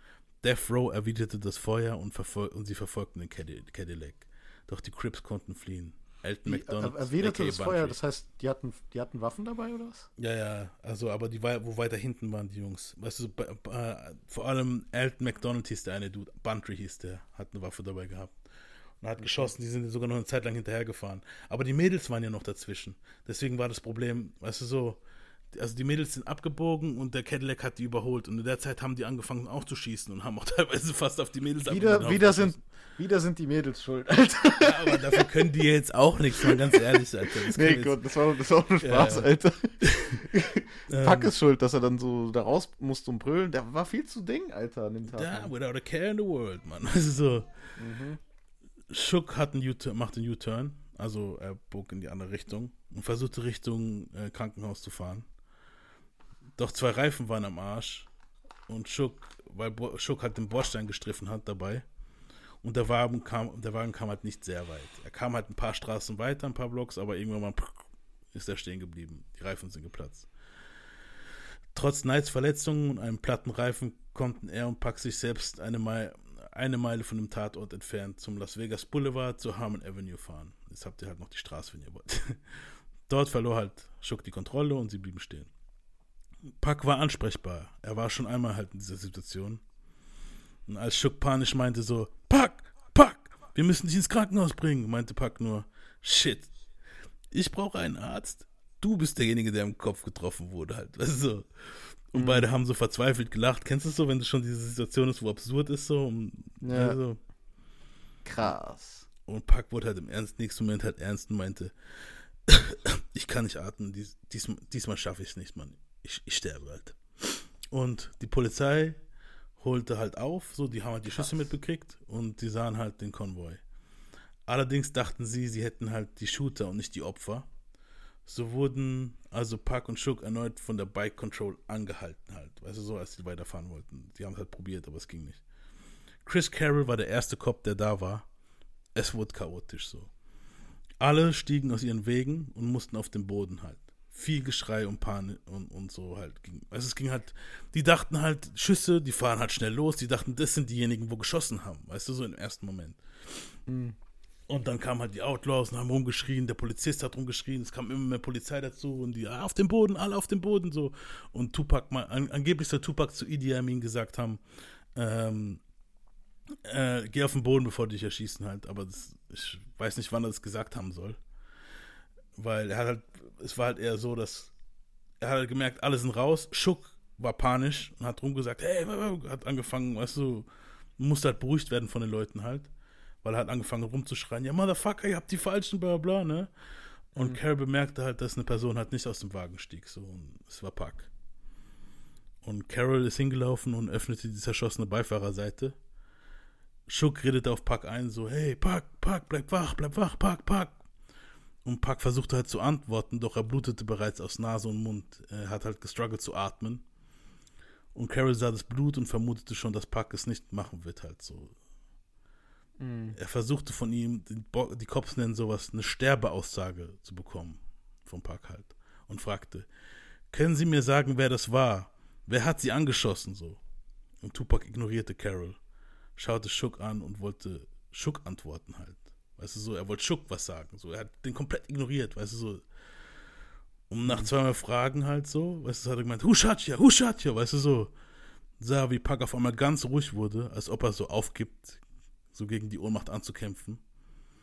Death Row erwiderte das Feuer und, und sie verfolgten den Cadi- Cadillac. Doch die Crips konnten fliehen. Elton McDonald. er, erwiderte das. Feuer, das heißt, die hatten, die hatten Waffen dabei oder was? Ja, ja, also, aber die, wo weiter hinten waren die Jungs. Weißt du, vor allem Elton McDonald hieß der eine Dude, Buntry hieß der, hat eine Waffe dabei gehabt. Und hat geschossen, die sind sogar noch eine Zeit lang hinterhergefahren. Aber die Mädels waren ja noch dazwischen. Deswegen war das Problem, weißt du, so, also die Mädels sind abgebogen und der Cadillac hat die überholt. Und in der Zeit haben die angefangen auch zu schießen und haben auch teilweise fast auf die Mädels Wieder, wieder, sind, wieder sind die Mädels schuld, Alter. Ja, aber dafür können die jetzt auch nichts, mal ganz ehrlich, Alter. Das Nee, Gott, das war, das war nur Ja, Spaß, ja. Alter. Pack Ähm, ist schuld, dass er dann so da raus musste und brüllen. Der war viel zu Ding, Alter, an dem Tag. Ja, without a care in the world, Mann. Also so. Mhm. Shook hat einen U-Turn, macht einen U-Turn, also er bog in die andere Richtung und versuchte Richtung äh, Krankenhaus zu fahren. Doch zwei Reifen waren am Arsch und Shook, weil Bo Shook halt den Bordstein gestriffen hat dabei und der Wagen, kam, der Wagen kam halt nicht sehr weit. Er kam halt ein paar Straßen weiter, ein paar Blocks, aber irgendwann mal ist er stehen geblieben. Die Reifen sind geplatzt. Trotz Knights Verletzungen und einem platten Reifen konnten er und Pack sich selbst eine, Mei eine Meile von dem Tatort entfernt zum Las Vegas Boulevard zur Harmon Avenue fahren. Jetzt habt ihr halt noch die Straße, wenn ihr wollt. Dort verlor halt Schuck die Kontrolle und sie blieben stehen. Pack war ansprechbar. Er war schon einmal halt in dieser Situation. Und als Schuck panisch meinte so, Pack, Pack, wir müssen dich ins Krankenhaus bringen, meinte Pack nur, shit, ich brauche einen Arzt. Du bist derjenige, der im Kopf getroffen wurde, halt. Weißt du, so. Und beide haben so verzweifelt gelacht. Kennst du es so, wenn du schon diese Situation ist, wo absurd ist, so? Und, Ja. so. Krass. Und Pack wurde halt im ernst, nächsten Moment halt ernst und meinte, ich kann nicht atmen, dies, diesmal, diesmal schaffe ich es nicht, Mann. Ich, ich sterbe halt. Und die Polizei holte halt auf, so, die haben halt die Schüsse mitbekriegt und die sahen halt den Konvoi. Allerdings dachten sie, sie hätten halt die Shooter und nicht die Opfer. So wurden also Park und Shook erneut von der Bike Control angehalten halt. Weißt du, so als sie weiterfahren wollten. Die haben es halt probiert, aber es ging nicht. Chris Carroll war der erste Cop, der da war. Es wurde chaotisch so. Alle stiegen aus ihren Wegen und mussten auf den Boden halt. Viel Geschrei und Panik und, und so halt. Ging. Also es ging halt, die dachten halt, Schüsse, die fahren halt schnell los. Die dachten, das sind diejenigen, wo geschossen haben. Weißt du, so im ersten Moment. Und dann kamen halt die Outlaws und haben rumgeschrien, der Polizist hat rumgeschrien, es kam immer mehr Polizei dazu und die, ah, auf den Boden, alle auf den Boden, so. Und Tupac, mal, an, angeblich soll Tupac zu Idi Amin gesagt haben, ähm, äh, geh auf den Boden, bevor die dich erschießen halt, aber das, ich weiß nicht, wann er das gesagt haben soll. Weil er hat halt, es war halt eher so, dass er hat halt gemerkt, alle sind raus, Schuck war panisch und hat rumgesagt, hey, hat angefangen, weißt du, musste halt beruhigt werden von den Leuten halt weil er hat angefangen rumzuschreien, ja, Motherfucker, ihr habt die falschen, bla bla, ne? Und Carol bemerkte halt, dass eine Person halt nicht aus dem Wagen stieg, so, und es war Pack. Und Carol ist hingelaufen und öffnete die zerschossene Beifahrerseite. Schuck redete auf Pack ein, so, hey, Pack, Pack, bleib wach, bleib wach, Pack, Pack. Und Pack versuchte halt zu antworten, doch er blutete bereits aus Nase und Mund. Er hat halt gestruggelt zu atmen. Und Carol sah das Blut und vermutete schon, dass Pack es nicht machen wird, halt so. Er versuchte von ihm, die, Cops nennen sowas, eine Sterbeaussage zu bekommen. Vom Park halt. Und fragte, können Sie mir sagen, wer das war? Wer hat sie angeschossen, so? Und Tupac ignorierte Carol, schaute Schuck an und wollte Schuck antworten halt. Weißt du so, er wollte Schuck was sagen, so. Er hat den komplett ignoriert, weißt du so. Und nach zweimal Fragen halt so, weißt du, hat er gemeint, shot ya, weißt du so. Sah, wie Pack auf einmal ganz ruhig wurde, als ob er so aufgibt, so gegen die Ohnmacht anzukämpfen.